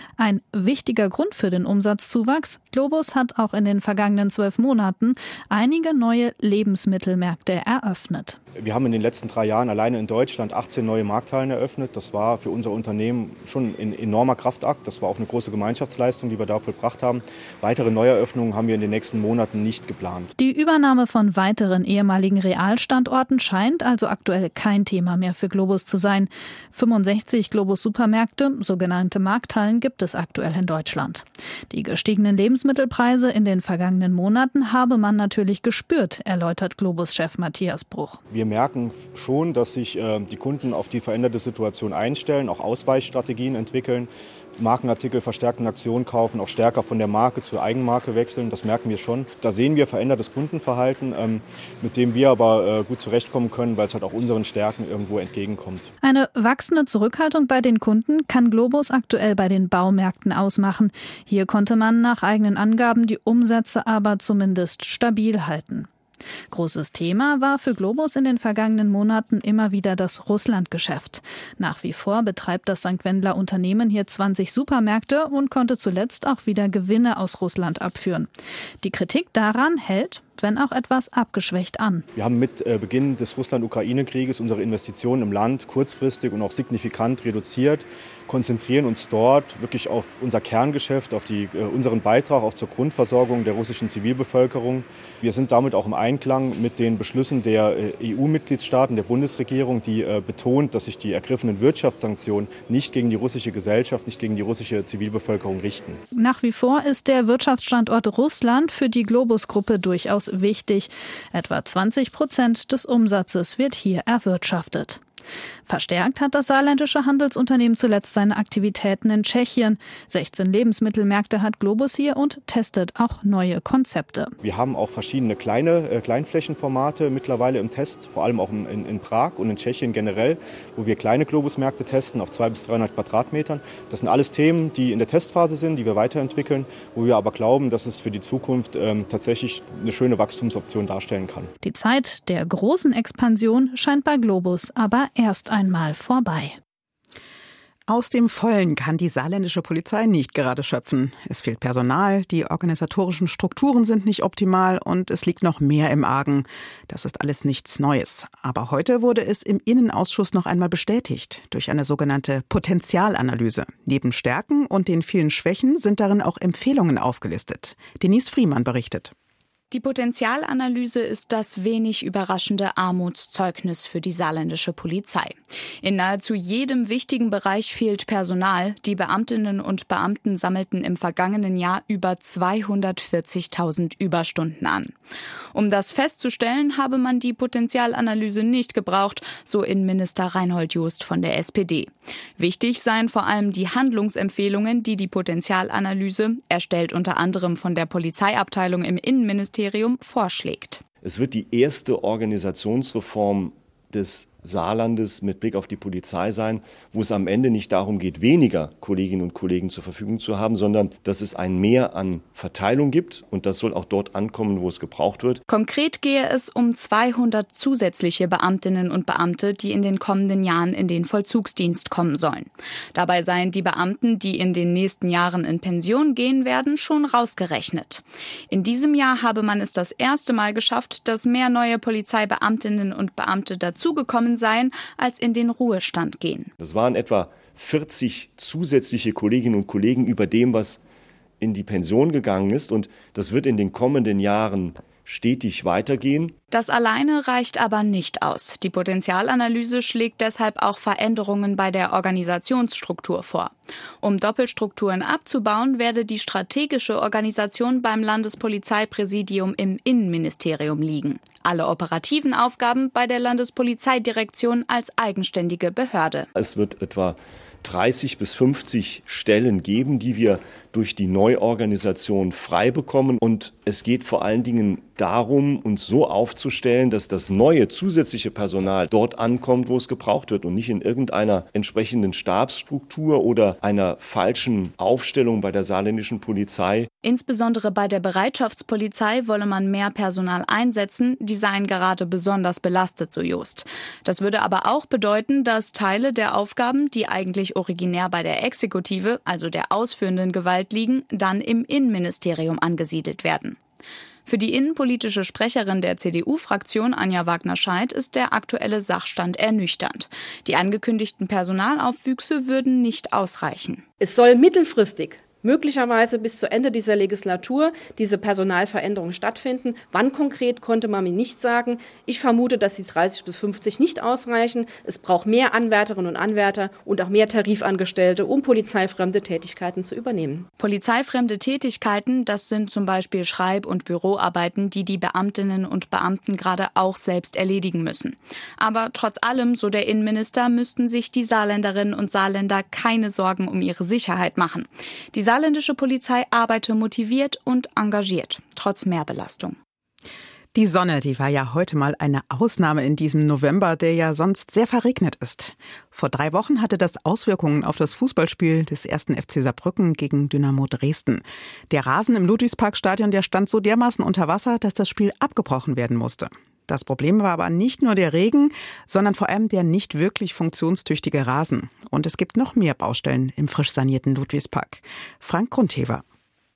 Ein wichtiger Grund für den Umsatzzuwachs, Globus hat auch in den vergangenen zwölf Monaten einige neue Lebensmittelmärkte eröffnet. Wir haben in den letzten drei Jahren alleine in Deutschland 18 neue Markthallen eröffnet. Das war für unser Unternehmen schon ein enormer Kraftakt. Das war auch eine große Gemeinschaftsleistung, die wir da vollbracht haben. Weitere Neueröffnungen haben wir in den nächsten Monaten nicht geplant. Die Übernahme von weiteren ehemaligen Realstandorten scheint also aktuell kein Thema mehr für Globus zu sein. 65 Globus-Supermärkte, sogenannte Markthallen, gibt es aktuell in Deutschland. Die gestiegenen Lebensmittelpreise in den vergangenen Monaten habe man natürlich gespürt, erläutert Globus-Chef Matthias Bruch. Wir merken schon, dass sich äh, die Kunden auf die veränderte Situation einstellen, auch Ausweichstrategien entwickeln. Markenartikel verstärkten Aktionen kaufen, auch stärker von der Marke zur Eigenmarke wechseln. Das merken wir schon. Da sehen wir verändertes Kundenverhalten, ähm, mit dem wir aber äh, gut zurechtkommen können, weil es halt auch unseren Stärken irgendwo entgegenkommt. Eine wachsende Zurückhaltung bei den Kunden kann Globus aktuell bei den Baumärkten ausmachen. Hier konnte man nach eigenen Angaben die Umsätze aber zumindest stabil halten. Großes Thema war für Globus in den vergangenen Monaten immer wieder das Russlandgeschäft. Nach wie vor betreibt das St. Wendler Unternehmen hier 20 Supermärkte und konnte zuletzt auch wieder Gewinne aus Russland abführen. Die Kritik daran hält, wenn auch etwas abgeschwächt an. Wir haben mit äh, Beginn des Russland-Ukraine-Krieges unsere Investitionen im Land kurzfristig und auch signifikant reduziert, konzentrieren uns dort wirklich auf unser Kerngeschäft, auf die, äh, unseren Beitrag auch zur Grundversorgung der russischen Zivilbevölkerung. Wir sind damit auch im Einklang mit den Beschlüssen der äh, EU-Mitgliedstaaten, der Bundesregierung, die betont, dass sich die ergriffenen Wirtschaftssanktionen nicht gegen die russische Gesellschaft, nicht gegen die russische Zivilbevölkerung richten. Nach wie vor ist der Wirtschaftsstandort Russland für die Globus-Gruppe durchaus wichtig. Etwa 20 Prozent des Umsatzes wird hier erwirtschaftet. Verstärkt hat das saarländische Handelsunternehmen zuletzt seine Aktivitäten in Tschechien. 16 Lebensmittelmärkte hat Globus hier und testet auch neue Konzepte. Wir haben auch verschiedene kleine äh, Kleinflächenformate mittlerweile im Test, vor allem auch in, in, Prag und in Tschechien generell, wo wir kleine Globusmärkte testen auf 200 bis 300 Quadratmetern. Das sind alles Themen, die in der Testphase sind, die wir weiterentwickeln, wo wir aber glauben, dass es für die Zukunft ähm, tatsächlich eine schöne Wachstumsoption darstellen kann. Die Zeit der großen Expansion scheint bei Globus aber erst einmal vorbei. Aus dem Vollen kann die saarländische Polizei nicht gerade schöpfen. Es fehlt Personal, die organisatorischen Strukturen sind nicht optimal und es liegt noch mehr im Argen. Das ist alles nichts Neues. Aber heute wurde es im Innenausschuss noch einmal bestätigt durch eine sogenannte Potenzialanalyse. Neben Stärken und den vielen Schwächen sind darin auch Empfehlungen aufgelistet. Denise Friemann berichtet. Die Potenzialanalyse ist das wenig überraschende Armutszeugnis für die saarländische Polizei. In nahezu jedem wichtigen Bereich fehlt Personal. Die Beamtinnen und Beamten sammelten im vergangenen Jahr über 240.000 Überstunden an. Um das festzustellen, habe man die Potenzialanalyse nicht gebraucht, so Innenminister Reinhold Just von der SPD. Wichtig seien vor allem die Handlungsempfehlungen, die die Potenzialanalyse, erstellt unter anderem von der Polizeiabteilung im Innenministerium, Innenministerium vorschlägt. Es wird die erste Organisationsreform des Saarlandes mit Blick auf die Polizei sein, wo es am Ende nicht darum geht, weniger Kolleginnen und Kollegen zur Verfügung zu haben, sondern dass es ein Mehr an Verteilung gibt und das soll auch dort ankommen, wo es gebraucht wird. Konkret gehe es um 200 zusätzliche Beamtinnen und Beamte, die in den kommenden Jahren in den Vollzugsdienst kommen sollen. Dabei seien die Beamten, die in den nächsten Jahren in Pension gehen werden, schon rausgerechnet. In diesem Jahr habe man es das erste Mal geschafft, dass mehr neue Polizeibeamtinnen und Beamte dazugekommen gegangen seien, als in den Ruhestand gehen. Das waren etwa 40 zusätzliche Kolleginnen und Kollegen über dem, was in die Pension gegangen ist. Und das wird in den kommenden Jahren stetig weitergehen. Das alleine reicht aber nicht aus. Die Potenzialanalyse schlägt deshalb auch Veränderungen bei der Organisationsstruktur vor. Um Doppelstrukturen abzubauen, werde die strategische Organisation beim Landespolizeipräsidium im Innenministerium liegen. Alle operativen Aufgaben bei der Landespolizeidirektion als eigenständige Behörde. Es wird etwa 30 bis 50 Stellen geben, die wir durch die Neuorganisation frei bekommen. Und es geht vor allen Dingen darum, uns so aufzustellen, dass das neue zusätzliche Personal dort ankommt, wo es gebraucht wird und nicht in irgendeiner entsprechenden Stabsstruktur oder einer falschen Aufstellung bei der saarländischen Polizei. Insbesondere bei der Bereitschaftspolizei wolle man mehr Personal einsetzen, die seien gerade besonders belastet, so Just. Das würde aber auch bedeuten, dass Teile der Aufgaben, die eigentlich originär bei der Exekutive, also der ausführenden Gewalt liegen, dann im Innenministerium angesiedelt werden. Für die innenpolitische Sprecherin der CDU-Fraktion Anja Wagner-Scheidt ist der aktuelle Sachstand ernüchternd. Die angekündigten Personalaufwüchse würden nicht ausreichen. Es soll mittelfristig möglicherweise bis zu Ende dieser Legislatur diese Personalveränderungen stattfinden. Wann konkret konnte man mir nicht sagen. Ich vermute, dass die 30 bis 50 nicht ausreichen. Es braucht mehr Anwärterinnen und Anwärter und auch mehr Tarifangestellte, um polizeifremde Tätigkeiten zu übernehmen. Polizeifremde Tätigkeiten, das sind zum Beispiel Schreib- und Büroarbeiten, die die Beamtinnen und Beamten gerade auch selbst erledigen müssen. Aber trotz allem, so der Innenminister, müssten sich die Saarländerinnen und Saarländer keine Sorgen um ihre Sicherheit machen. Die saarländische Polizei arbeite motiviert und engagiert, trotz Mehrbelastung. Die Sonne, die war ja heute mal eine Ausnahme in diesem November, der ja sonst sehr verregnet ist. Vor drei Wochen hatte das Auswirkungen auf das Fußballspiel des ersten FC Saarbrücken gegen Dynamo Dresden. Der Rasen im Ludwigsparkstadion, der stand so dermaßen unter Wasser, dass das Spiel abgebrochen werden musste. Das Problem war aber nicht nur der Regen, sondern vor allem der nicht wirklich funktionstüchtige Rasen. Und es gibt noch mehr Baustellen im frisch sanierten Ludwigspark. Frank Grundhever.